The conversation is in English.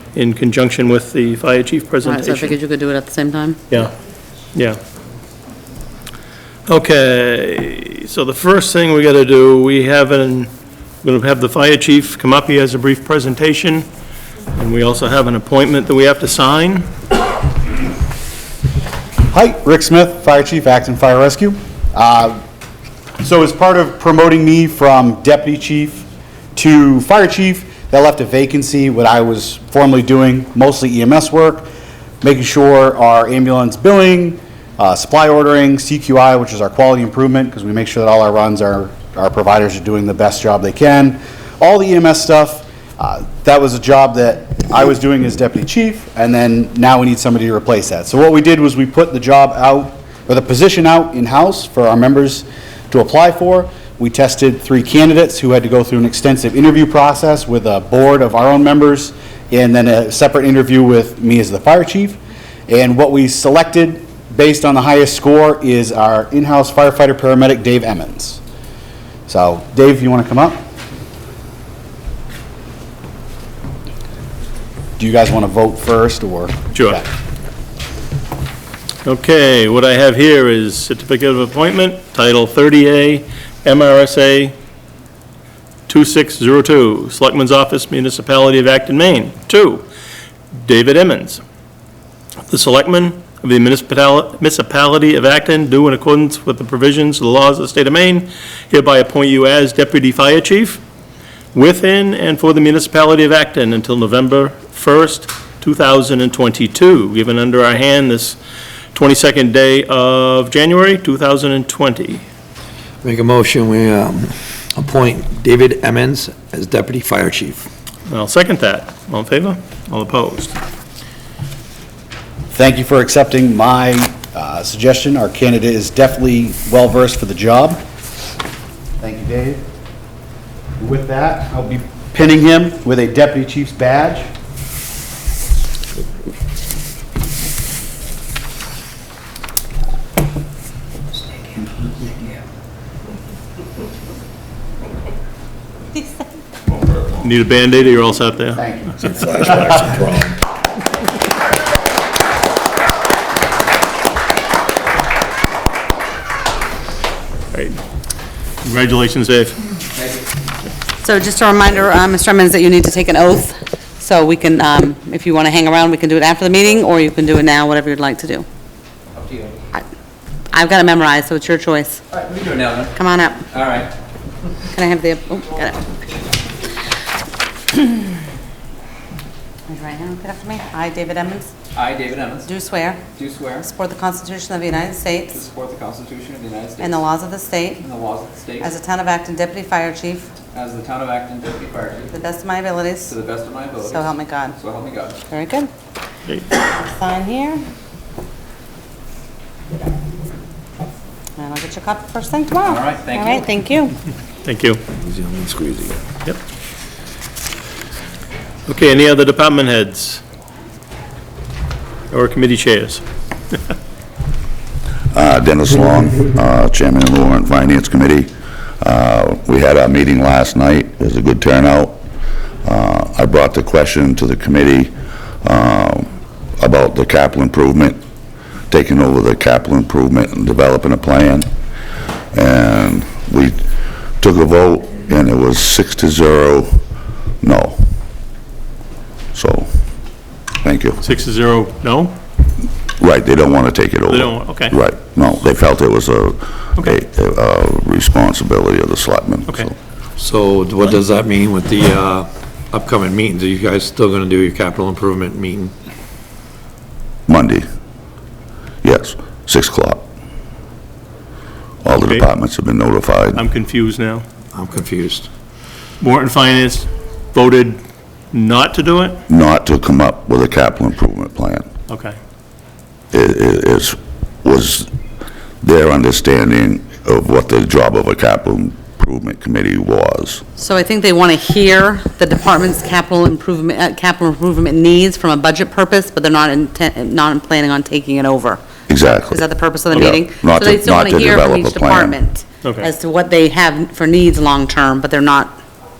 in conjunction with the fire chief All right, Ah, so I figured presentation. you could do it at the same time. Yeah, yeah. Okay, so the first thing we got to do, we have an, we're going to have the fire chief come up, he has a brief presentation, and we also have an appointment that we have to sign. Hi, Rick Smith, Fire Chief, Acton Fire Rescue. Uh, So as part of promoting me from deputy chief to fire chief, that left a vacancy, what I was formerly doing, mostly EMS work, making sure our ambulance billing, uh, supply ordering, CQI, which is our quality improvement, because we make sure that all our runs are, our providers are doing the best job they can, all the EMS stuff. Uh, That was a job that I was doing as deputy chief, and then now we need somebody to replace that. So what we did was we put the job out, or the position out in-house for our members to apply for. We tested three candidates who had to go through an extensive interview process with a board of our own members, and then a separate interview with me as the fire chief. And what we selected, based on the highest score, is our in-house firefighter paramedic, Dave Emmons. So, Dave, you want to come up? Do you guys want to vote first, or? Sure. Okay, what I have here is certificate of appointment, Title 30A, MRSA 2602, Selectman's Office, Municipality of Acton, Maine. Two, David Emmons. The Selectmen of the Municipal- Municipality of Acton do in accordance with the provisions of the laws of the state of Maine hereby appoint you as Deputy Fire Chief within and for the municipality of Acton until November 1st, 2022, given under our hand this 22nd day of January 2020. Make a motion, we um, appoint David Emmons as Deputy Fire Chief. I'll second that. All in favor? All opposed? Thank you for accepting my uh, suggestion. Our candidate is definitely well-versed for the job. Thank you, Dave. With that, I'll be pinning him with a deputy chief's badge. Need a Band-Aid or you're all set there? Thank you. Great. Congratulations, Dave. So just a reminder, um, Mr. Emmons, that you need to take an oath, so we can, um, if you want to hang around, we can do it after the meeting, or you can do it now, whatever you'd like to do. Up to you. I've got it memorized, so it's your choice. All right, we can do it now then. Come on up. All right. Can I have the, oh, got it. Raise your right hand, repeat after me. I, David Emmons, I, David Emmons, do swear, do swear to support the Constitution of the United States support the Constitution of the United States and the laws of the state, and the laws of the state as a town of Acton deputy fire chief, as the town of Acton deputy fire to chief the best of my abilities, to the best of my ability. so help me God. So help me God. Very good. Great. Sign here. And I'll get your copy first thing tomorrow. All right, thank All right, you. thank you. Thank you. Yep. Okay, any other department heads? Or committee chairs? Uh, Dennis Long, uh, Chairman of the Warrant and Finance Committee. Uh, We had our meeting last night, it was a good turnout. Uh, I brought the question to the committee um, about the capital improvement, taking over the capital improvement and developing a plan. And we took a vote, and it was six to zero, no. So, thank you. Six to zero, no? Right, they don't want to take it over. They don't, okay. Right, no, they felt it was a, Okay. a- a responsibility of the selectmen. Okay. so. So what does that mean with the uh, upcoming meetings? Are you guys still going to do your capital improvement meeting? Monday, yes, 6 o'clock. All the Okay. departments have been notified. I'm confused now. I'm confused. Warrant and Finance voted not to do it? Not to come up with a capital improvement plan Okay, i- i- is, was their understanding of what the job of a capital improvement committee was. So I think they want to hear the department's capital improvement, uh, capital improvement needs from a budget purpose, but they're not intent, not planning on taking it over. Exactly. Is that the purpose of the Yeah, meeting? not So they to- still not want to hear from develop each a plan. department Okay. As to what they have for needs long-term, but they're not